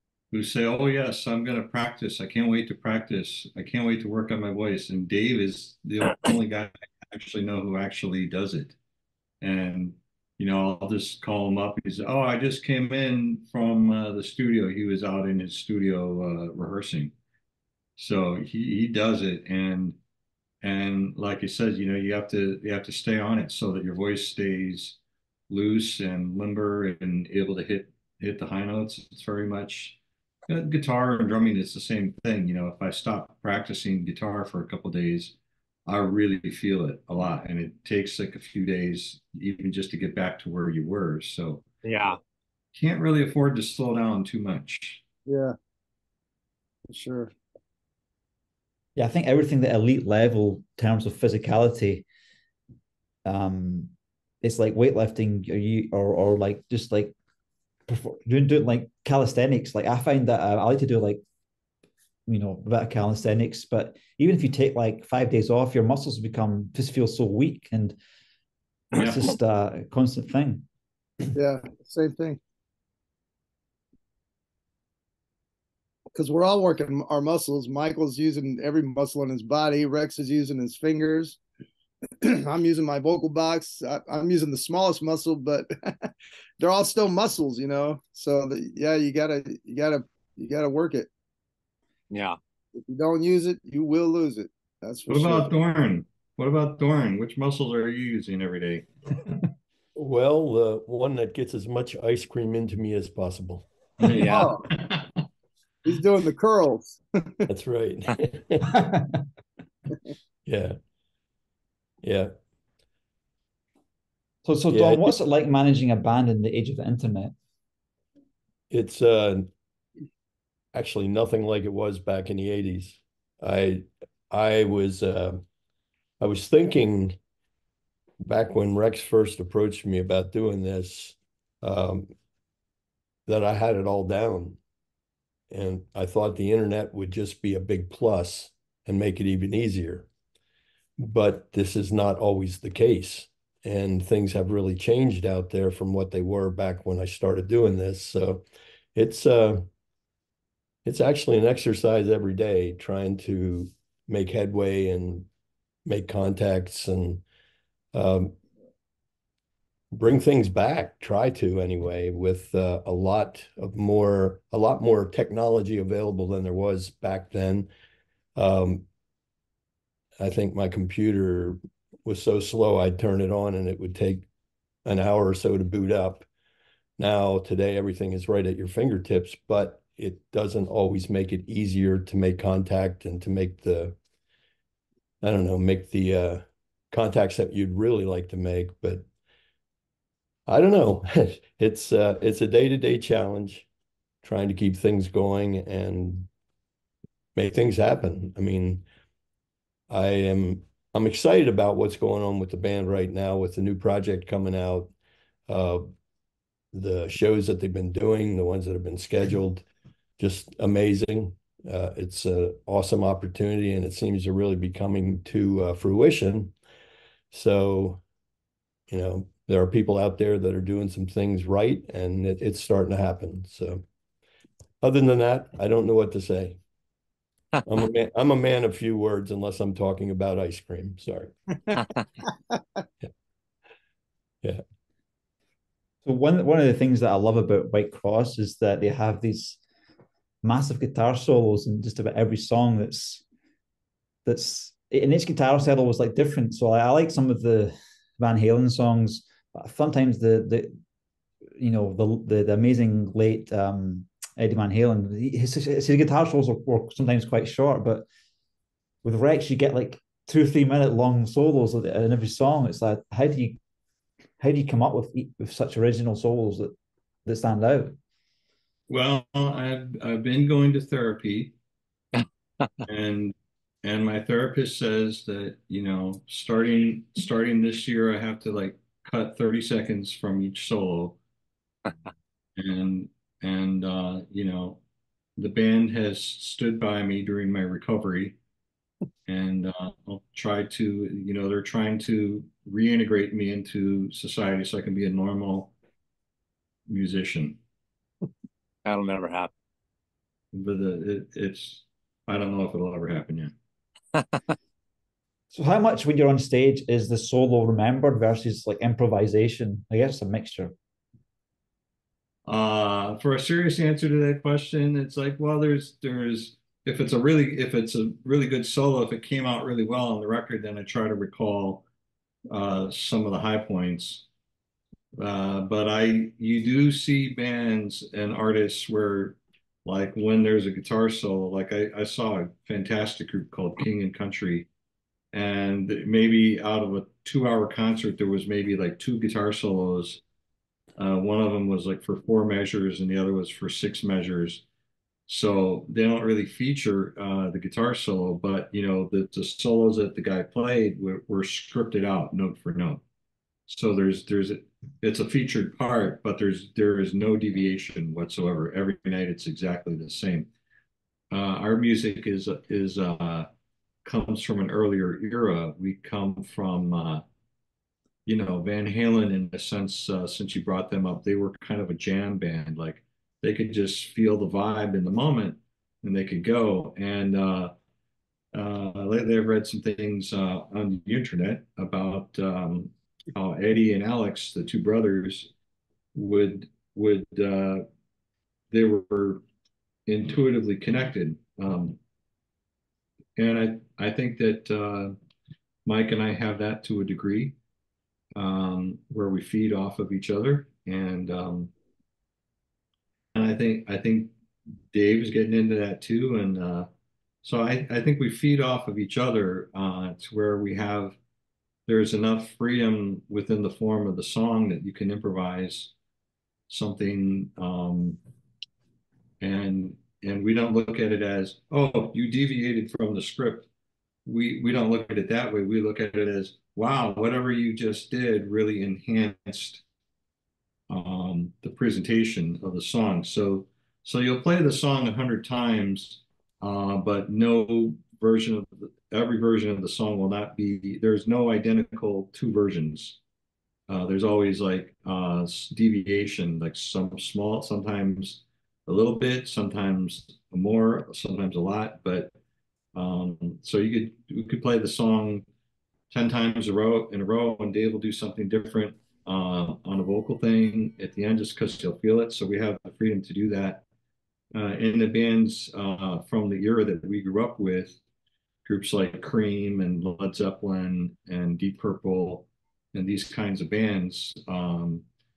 who say, "Oh yes, I'm going to practice. I can't wait to practice. I can't wait to work on my voice." And Dave is the only guy I actually know who actually does it. And you know, I'll just call him up. He's, "Oh, I just came in from uh, the studio. He was out in his studio uh, rehearsing." So he he does it, and and like he says, you know, you have to you have to stay on it so that your voice stays loose and limber and able to hit hit the high notes. It's very much uh, guitar and drumming is the same thing. You know, if I stop practicing guitar for a couple days, I really feel it a lot, and it takes like a few days even just to get back to where you were. So Yeah. can't really afford to slow down too much. Yeah, for sure. Yeah, I think everything that elite level in terms of physicality, um, it's like weightlifting or you or or like just like doing doing like calisthenics. Like I find that uh, I like to do like you know a bit of calisthenics, but even if you take like five days off, your muscles become just feel so weak, and it's just a constant thing. Yeah, same thing. Because we're all working our muscles. Michael's using every muscle in his body. Rex is using his fingers. I'm using my vocal box. I, I'm using the smallest muscle, but they're all still muscles, you know. So the, yeah, you gotta, you gotta, you gotta work it. Yeah. If you don't use it, you will lose it. That's for What sure. about Dorn? What about Dorn? Which muscles are you using every day? Well, the one that gets as much ice cream into me as possible. Yeah. Oh, he's doing the curls. That's right. Yeah. Yeah. So, so Yeah, Dorn, what's it like managing a band in the age of the internet? It's uh actually nothing like it was back in the 80s. I I was uh I was thinking back when Rex first approached me about doing this, um, that I had it all down. And I thought the internet would just be a big plus and make it even easier. But this is not always the case. And things have really changed out there from what they were back when I started doing this. So it's uh it's actually an exercise every day trying to make headway and make contacts and um, bring things back, try to anyway, with uh, a lot of more, a lot more technology available than there was back then. Um, I think my computer was so slow, I'd turn it on and it would take an hour or so to boot up. Now, today, everything is right at your fingertips, but it doesn't always make it easier to make contact and to make the, I don't know, make the uh, contacts that you'd really like to make. But I don't know. It's uh, it's a day-to-day challenge, trying to keep things going and make things happen. I mean, I am I'm excited about what's going on with the band right now with the new project coming out. Uh, the shows that they've been doing, the ones that have been scheduled, just amazing. Uh, it's an awesome opportunity, and it seems to really be coming to uh, fruition. So, you know, there are people out there that are doing some things right, and it, it's starting to happen. So, other than that, I don't know what to say. I'm a man, I'm a man of few words unless I'm talking about ice cream. Sorry. Yeah. So one one of the things that I love about Whitecross is that they have these massive guitar solos in just about every song. That's that's and each guitar solo was like different. So I, I like some of the Van Halen songs. But sometimes the the you know the the, the amazing late um, Eddie Van Halen, his, his, his guitar solos were, were sometimes quite short, but with Rex you get like two or three minute long solos in every song. It's like how do you how do you come up with with such original solos that that stand out? Well, I've I've been going to therapy and and my therapist says that, you know, starting starting this year I have to like cut 30 seconds from each solo. And and uh, you know, the band has stood by me during my recovery and uh, I'll try to, you know, they're trying to reintegrate me into society so I can be a normal musician. That'll never happen. But the, it, it's, I don't know if it'll ever happen yet. so how much when you're on stage is the solo remembered versus like improvisation? I guess a mixture. Uh, for a serious answer to that question, it's like, well, there's there's if it's a really if it's a really good solo, if it came out really well on the record, then I try to recall uh, some of the high points. Uh, but I you do see bands and artists where like when there's a guitar solo, like I, I saw a fantastic group called King and Country, and maybe out of a two hour concert, there was maybe like two guitar solos uh, one of them was like for four measures and the other was for six measures. So they don't really feature uh, the guitar solo, but you know the, the solos that the guy played were, were scripted out note for note. So there's there's it's a featured part, but there's there is no deviation whatsoever. Every night it's exactly the same. Uh, our music is is uh, comes from an earlier era. We come from uh, you know, Van Halen, in a sense, uh, since you brought them up, they were kind of a jam band. Like they could just feel the vibe in the moment and they could go. And uh, uh, lately I've read some things uh, on the internet about um, how Eddie and Alex, the two brothers, would would uh, they were intuitively connected. Um, and I I think that uh, Mike and I have that to a degree um, where we feed off of each other. And um, and I think I think Dave's getting into that too. And uh, so I, I think we feed off of each other uh, to where we have there's enough freedom within the form of the song that you can improvise something um, and and we don't look at it as oh you deviated from the script we we don't look at it that way we look at it as wow, whatever you just did really enhanced um, the presentation of the song. So, so you'll play the song a hundred times, uh, but no version of the, every version of the song will not be. There's no identical two versions. Uh, there's always like uh, deviation, like some small, sometimes a little bit, sometimes more, sometimes a lot. But um, so you could you could play the song 10 times a row in a row and Dave will do something different uh, on a vocal thing at the end just because he'll feel it. So we have the freedom to do that. Uh, in the bands uh, from the era that we grew up with, groups like Cream and Led Zeppelin and Deep Purple and these kinds of bands, um,